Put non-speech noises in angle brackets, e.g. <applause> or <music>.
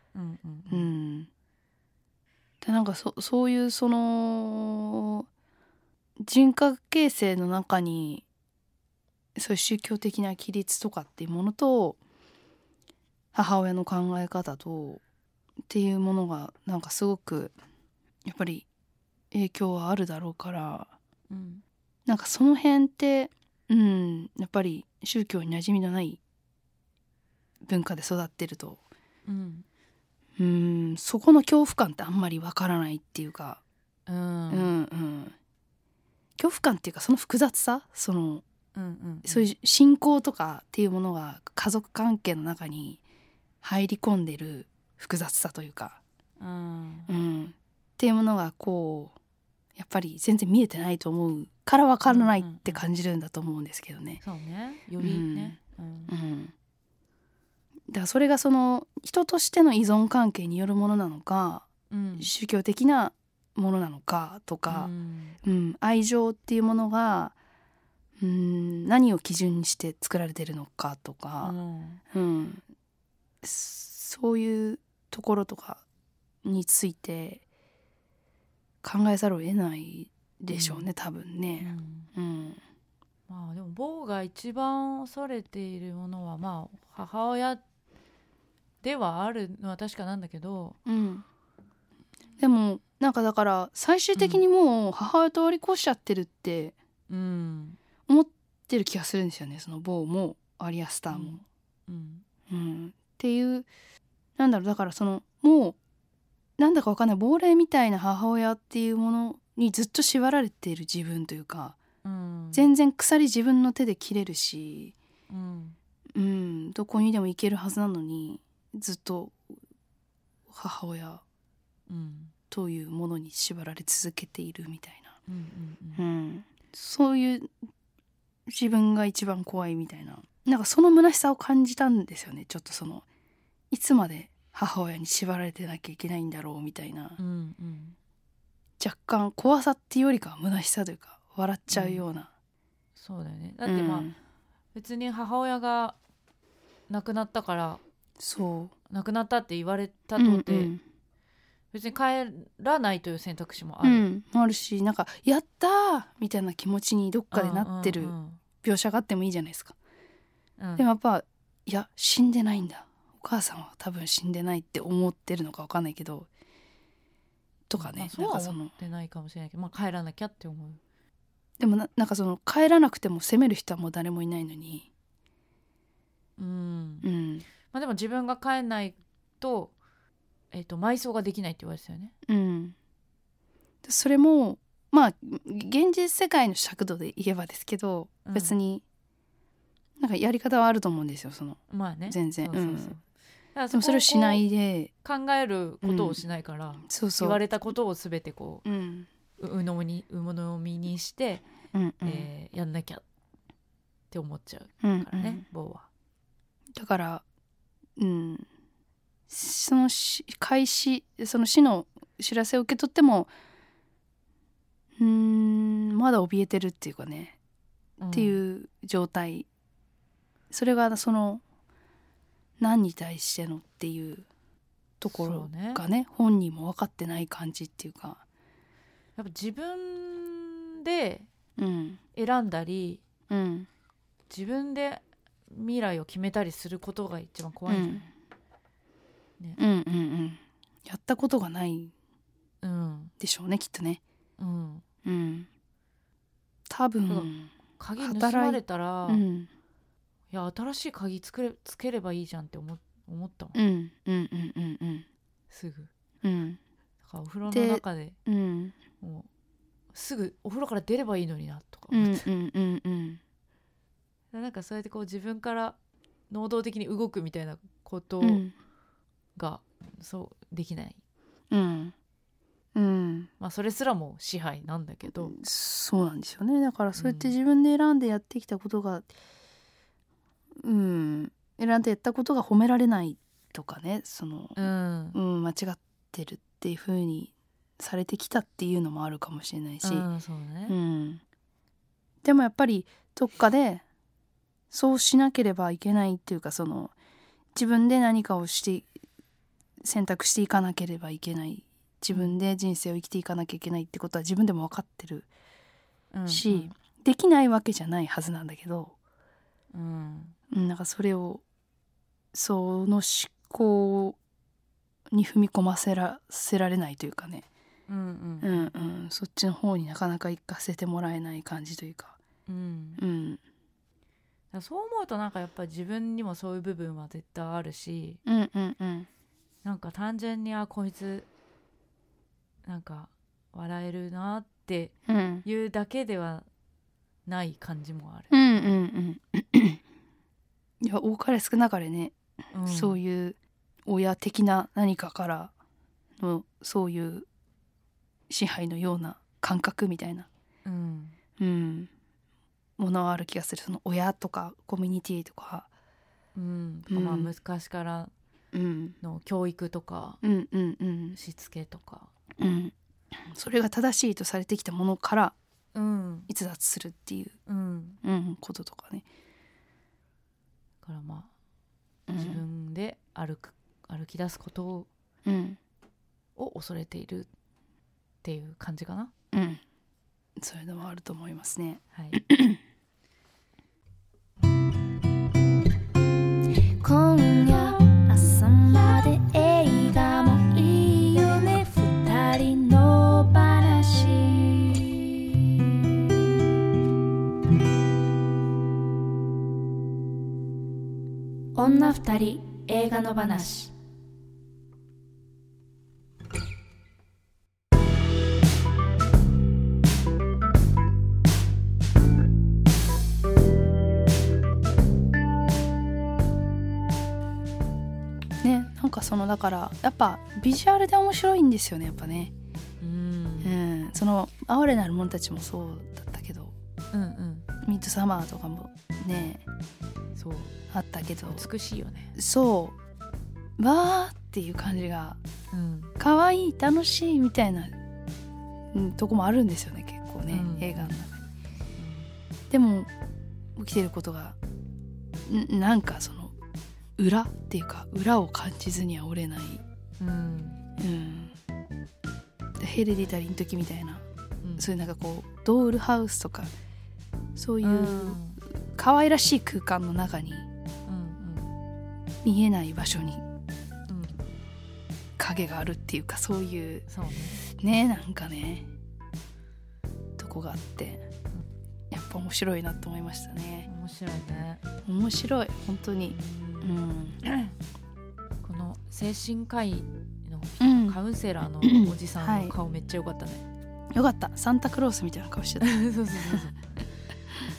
うん。うん、でなんかそそういうその人格形成の中にそういう宗教的な規律とかっていうものと母親の考え方とっていうものがなんかすごくやっぱり影響はあるだろうからうんなんかその辺ってうんやっぱり宗教に馴染みのない文化で育ってるとうん。うん。そこの恐怖感ってあんまりわからないっていうか、うん。うんうん。恐怖感っていうかその複雑さ？そのうんうんそういう信仰とかっていうものが家族関係の中に入り込んでる複雑さというか、うん。うん、っていうものがこうやっぱり全然見えてないと思うからわからないって感じるんだと思うんですけどね。そうね。よりね。うん。うん、だからそれがその人としての依存関係によるものなのかうん。宗教的なものなのかとかう、ん。うん愛情っていうものが、うん、何を基準にして作られてるのかとうか、ん。うん。そういうところとかについて考えざるを得ないでしょうね、うん。多分うね。ん。うん。まあでも坊が一番恐れているものはまあ母親ではあるのは確かなんだけどうん、でもなんかだから最終的にもう母親と割り越しちゃってるってうん思ってる気がするんですよね。そのボーもアリアスターも。うん。うん、っていうなんだろう。だからそのもうなんだかわかんない亡霊みたいな母親っていうものにずっと縛られている自分というかうん。全然鎖自分の手で切れるし、うん。うん、どこにでも行けるはずなのにずっと母親うんというものに縛られ続けているみたいうんうんな、うん、そういう自分が一番怖いみたいな。なんかその虚しさを感じたんですよね。ちょっとそのいつまで母親に縛られてなきゃいけないんだろうみたいな。うんうん。若干怖さっていうよりかは虚しさというか笑っちゃうような、そうだよね。だってまあうん。別に母親が亡くなったからそ亡くなったって言われたうとて、うん別に帰らないという選択肢もある、うんうんあるしなんか「やったー!」みたいな気持ちにどっかでなってるうん描写があってもいいじゃないですか。うん。うんでもやっぱいや死んでないんだ。お母さんは多分死んでないって思ってるのか分かんないけどとかね、まあそうはなんかその思ってないかもしれないけど、まあ、帰らなきゃって思う。でもななんかその帰らなくても責める人はもう誰もいないのに、うん。うんまあでも自分が帰んないと,、えっと埋葬ができないって言われてたよね。うん、でそれもまあ現実世界の尺度で言えばですけど、うん。別になんかやり方はあると思うんですよその。まあね。全然。でもそれをしないで。考えることをしないから、そうそう。言われたことを全てこうん。うううのみにうのみにして、うんうん。えーやんなきゃって思っちゃううんからね、うん。坊は。だからうん。そのし開始その死の知らせを受け取ってもうーんまだ怯えてるっていうかね。ってういう状態、それがその何に対してのっていうところそうねがね。本人も分かってない感じっていうか。やっぱ自分でうん。選んだりうん。自分で未来を決めたりすることが一番怖い。ん。じゃない、うんうんうん。やったことがないうんでしょうねきっとね。うん。うん。多う分鍵盗まれたら、いうん。や新しい鍵作れつければいいじゃんって思思ったもん、うんうんうんうんうん。すぐ。うん。だからお風呂での中でうん。もうすぐお風呂から出ればいいのになとかうん思って、うんうんうんなんかそうやってこう自分から能動的に動くみたいなことうん。が、そうできない。うん。うん。まあそれすらも支配なんだけど、そうなんですよね。だからそうやってうん。自分で選んでやってきたことがうん。選んでやったことが褒められないとかね。その、うん。うん、間違ってるっていう風にされてきたっていうのもあるかもしれないし、うんね、うん、でもやっぱりどっかでそうしなければいけないっていうかその自分で何かをして選択していかなければいけない。自分で人生を生きていかなきゃいけないってことは自分でも分かってるうんし、できないわけじゃないはずなんだけど、うん。うん、なんかそれをその思考に踏み込ませらせられないというかね、うんううんんうん、そっちの方になかなか行かせてもらえない感じというか、うん。うん、そう思うとなんかやっぱ自分にもそういう部分は絶対あるしうんうんうん。なんか単純にあこいつなんか笑えるなってうん。いうだけではない感じもある、うんうんうん。いや多かれ少なかれね、うん。そういう親的な何かからのそういう支配のような感覚みたいな、うん。うん、ものはある気がする。その親とかコミュニティとか、うん。うん。まあ昔からうん、の教育とかうんうんうん。しつけとか。うん。それが正しいとされてきたものからうん。逸脱するっていう、うん。うん、こととかね、だからまうん。あ自分で歩く歩き出すことをうん。を恐れているっていう感じかな。うん、そういうのはあると思いますね。はい <laughs> 二人映画の話。ねなんかそのだからやっぱビジュアルで面白いんですよねやっぱね。うん。うん、その「哀れなる者たち」もそうだったけど。うんうん「ミッドサマー」とかもねそう。あったけど。美しいよね。そう。わーっていう感じがうん。可愛い楽しいみたいな、うん、とこもあるんですよね結構ね、うん。映画の中に。でも起きてることがんなんかその裏っていうか裏を感じずには折れない、うん。うん、でヘレディタリーの時みたいなうん。そういうなんかこうドールハウスとかそういううん。可愛らしい空間の中にうん見えない場所にうんうん影があるっていうかそういうね。ねなんかねとこがあってやっぱ面白いなと思いましたね。面白いね。面白い本当に。ううん。ん <clears throat> この精神科医のうん。カウンセラーのおじさんの顔めっちゃ良かったね、よかった。サンタクロースみたいな顔してた。<laughs> そうそうそうそう